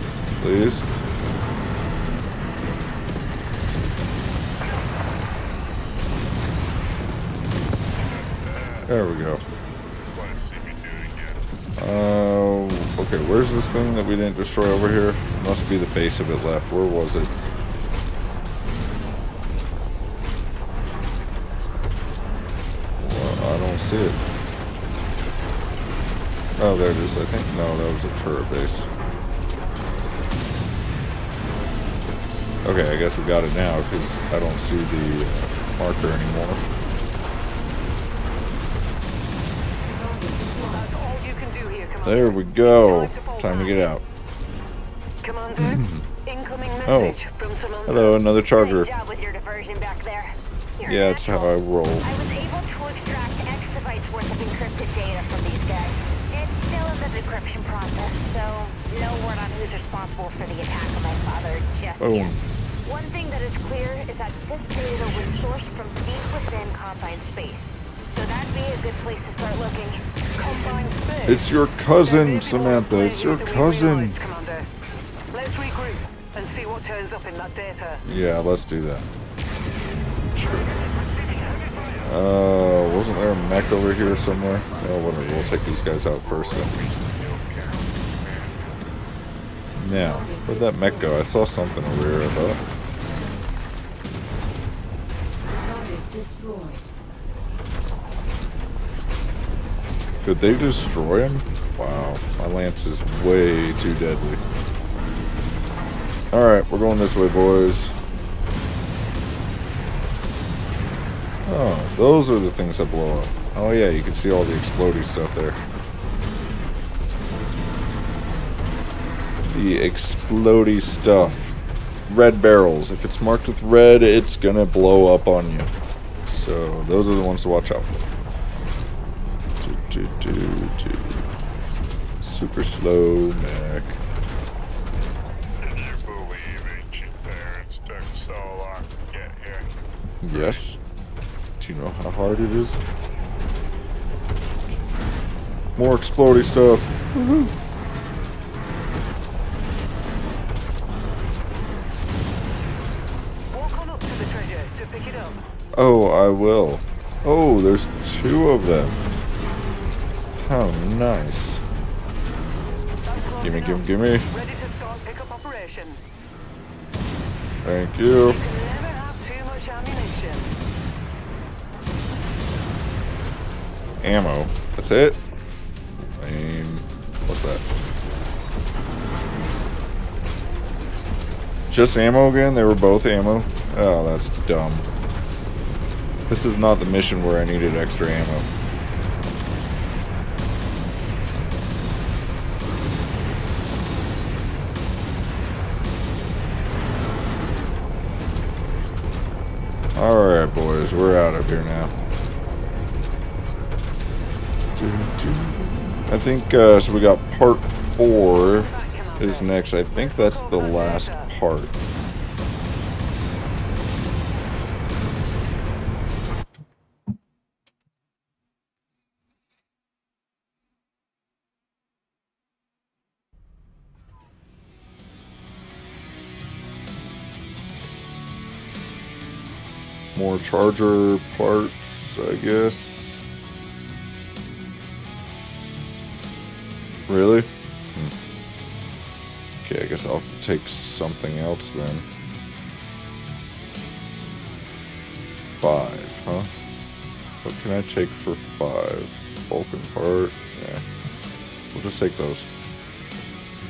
please. There we go. It? Uh, okay, where's this thing that we didn't destroy over here? Must be the base of it left. Where was it? Well, I don't see it. Oh, there it is. I think, no, that was a turret base. Okay, I guess we got it now because I don't see the uh, marker anymore. That's all you can do here, Commander. There we go. Time to fall Time to back. get out. Commander, hmm. incoming Oh. message from some. Hello, another charger. Nice job with your diversion back there. You're Yeah, it's how I roll. I was able to extract exabytes worth of encrypted data from these guys. It's still in the decryption process, so no word on who's responsible for the attack on my father just Boom. yet. One thing that is clear is that this data was sourced from deep within Combine space. So that'd be a good place to start looking. Combined space. It's your cousin, Samantha. It's your here than we cousin. realised, Let's regroup and see what turns up in that data. Yeah, let's do that. Sure. Uh, wasn't there a mech over here somewhere? No, whatever. We'll take these guys out first then. Now, where'd that mech go? I saw something over here, I thought. Could they destroy him? Wow, my lance is way too deadly. Alright, we're going this way, boys. Oh, those are the things that blow up. Oh yeah, you can see all the explodey stuff there. The explodey stuff. Red barrels. If it's marked with red, it's gonna blow up on you. So those are the ones to watch out for. Do, do, do, do. Super slow Mac. Can you believe ancient parents took so long to get here? Yes. Do you know how hard it is? More explodey stuff. Walk on up to the treasure to pick it up. Oh, I will. Oh, there's two of them. How nice. Gimme, gimme, gimme. Ready to start pickup operation. Thank you. You can never have too much ammunition. Ammo. That's it? I mean, what's that? Just ammo again? They were both ammo? Oh, that's dumb. This is not the mission where I needed extra ammo. Alright, boys, we're out of here now. I think, uh, so we got part four is next. I think that's the last part. More charger parts, I guess. Really? Hmm. Okay, I guess I'll take something else then. Five, huh? What can I take for five? Vulcan part? Yeah. We'll just take those.